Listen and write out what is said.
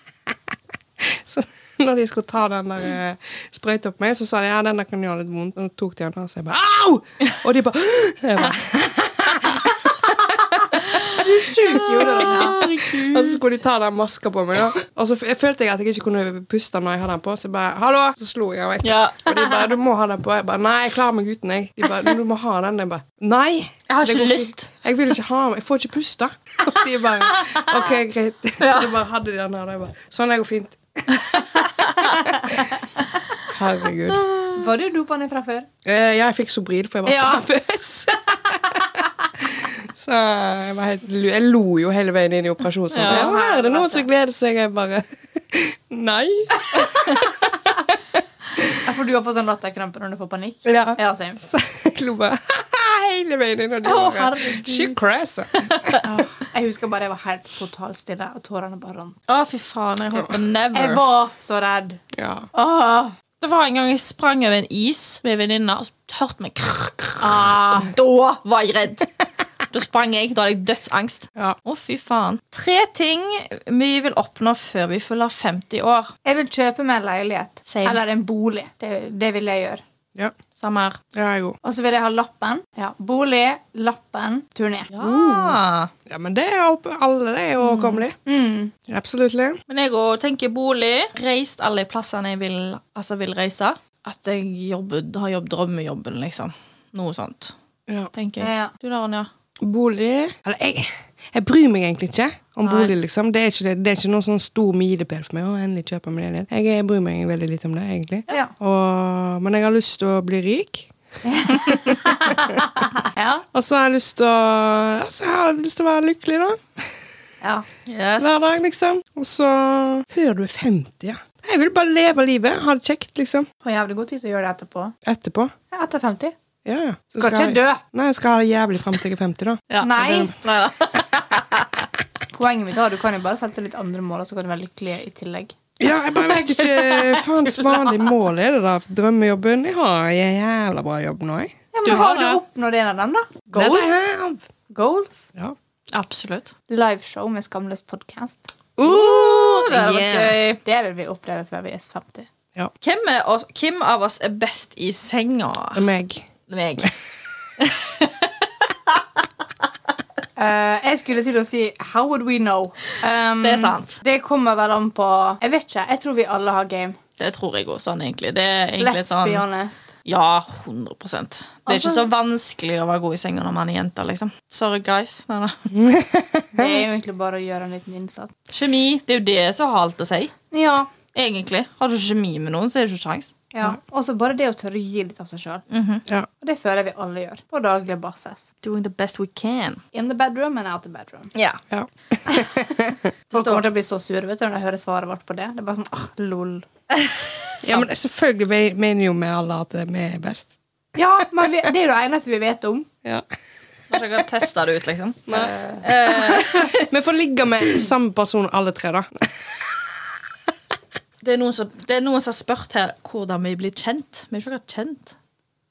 så når de skulle ta den der eh, sprøyta på meg, så sa de ja, denne kan gjøre litt vondt. Og tok de den, og så jeg bare au! Og de bare, jeg bare Du er sjuk i hodet, Ronja. Og så skulle de ta den maska på meg, da. Og så f- jeg følte jeg at jeg ikke kunne puste når jeg hadde den på. Så jeg bare 'hallo!' Så slo jeg vekk. Ja. Og de bare 'du må ha den på'. Jeg bare 'nei, jeg klarer meg uten', jeg. De bare 'du må ha den'. Jeg bare 'nei'. Jeg har det ikke går fint. lyst. Jeg vil ikke ha den. Jeg får ikke puste. Og de bare 'ok, greit'. Så de bare hadde de den der. Og jeg bare 'sånn, det går fint'. Herregud. Var du dopa ned fra før? Eh, jeg fikk Sobril, for jeg var Ja. så nervøs. Så jeg, var helt, jeg lo jo hele veien inn i operasjonsrommet. Ja. Ja, her er det noen som gleder seg. Jeg bare Nei. Ja, For du har fått sånn latterkrampe når du får panikk? Ja. Ja, same. Så jeg lo bare hele veien inn. Og de Å, bare, herregud. She crazy. Ja. Jeg husker bare jeg var helt totalt stille, og tårene bare rant. Å, fy faen. Jeg håper never. Jeg var så redd. Ja. Åh. Det var en gang jeg sprang over en is med en venninne og så hørte meg krr, krr. Ah. Da var jeg redd. Da sprang jeg. Da hadde jeg dødsangst. Ja. Å, fy faen. Tre ting vi vil oppnå før vi fyller 50 år. Jeg vil kjøpe meg en leilighet. Same. Eller en bolig. Det, det vil jeg gjøre. Ja, Samme her. ja jeg òg. Og så vil jeg ha lappen. Ja. Bolig, lappen, turné. Ah. Ja, men det er opp, alle det er jo overkommelig. Mm. Absolutt. Men jeg òg tenker bolig. Reist alle de plassene jeg vil, altså vil reise. At jeg jobber, har jobb drømmejobben, liksom. Noe sånt. Ja. Tenker jeg. Ja. Du da, Ronja? Bolig Eller jeg, jeg bryr meg egentlig ikke om Nei. bolig, liksom. Det er ikke, det, det er ikke noen sånn stor milepæl for meg å endelig kjøpe meg leilighet. Jeg, jeg bryr meg veldig lite om det, egentlig. Ja. Og, men jeg har lyst til å bli rik. Ja. Og så har jeg lyst til å altså, Jeg har lyst til å være lykkelig, da. ja. Yes. Hver dag, liksom. Og så Før du er 50, ja. Jeg vil bare leve livet. Ha det kjekt, liksom. Får jævlig god tid til å gjøre det etterpå. Etterpå. Ja, Etter 50. Ja, ja. Så Skal ikke jeg- dø. Nei, jeg skal ha det jævlig frem til jeg er 50, da. Ja. Nei. Neida. Poenget mitt var at du kan jo bare sette litt andre mål, og så kan du være lykkelig i tillegg. Ja, jeg bare vet ikke Faen, vanlig mål er det da Drømmejobben Jeg har en jævla bra jobb nå, jeg Ja, Du men har har du det. oppnådd en av dem, da? Dette Goals? her Goals? Ja Absolutt. Liveshow med Skamløs podkast. Uh, Det hadde vært gøy. Det vil vi oppleve før vi er 50. Hvem, er oss, hvem av oss er best i senga? Det er meg Meg. Eh, jeg skulle til å si 'How would we know?' Um, Det er sant. Det kommer vel an på Jeg vet ikke. Jeg tror vi alle har game. Det tror jeg òg, sånn egentlig. Det er egentlig Let's be sånn honest. Ja, 100 Det er ikke Altså- så vanskelig å være god i senga når man er jente, liksom. Sorry, guys. Nei, nei. Det er jo egentlig bare å gjøre en liten innsats. Kjemi, det er jo det som har alt å si. Ja. Egentlig. Har du ikke kjemi med noen, så er det ikke kjangs. ja. Og så bare det å tørre å gi litt av seg sjøl. Mm. Ja Og det føler jeg vi alle gjør. På daglig basis. Doing the best we can. In the bedroom and out the bedroom. Ja. Ja Folk kommer til å bli så sure vet du, når de hører svaret vårt på det. Det er bare sånn, ah, lol. Ja, men selvfølgelig ve- mener jo vi alle at vi er best Ja, men vi, det er jo det eneste vi vet om. Ja Når dere tester det ut, liksom. Eh. Vi får ligge med samme person alle tre da Det er noen som, det er noen som har spurt her hvordan vi blir kjent. Vi er ikke akkurat kjent.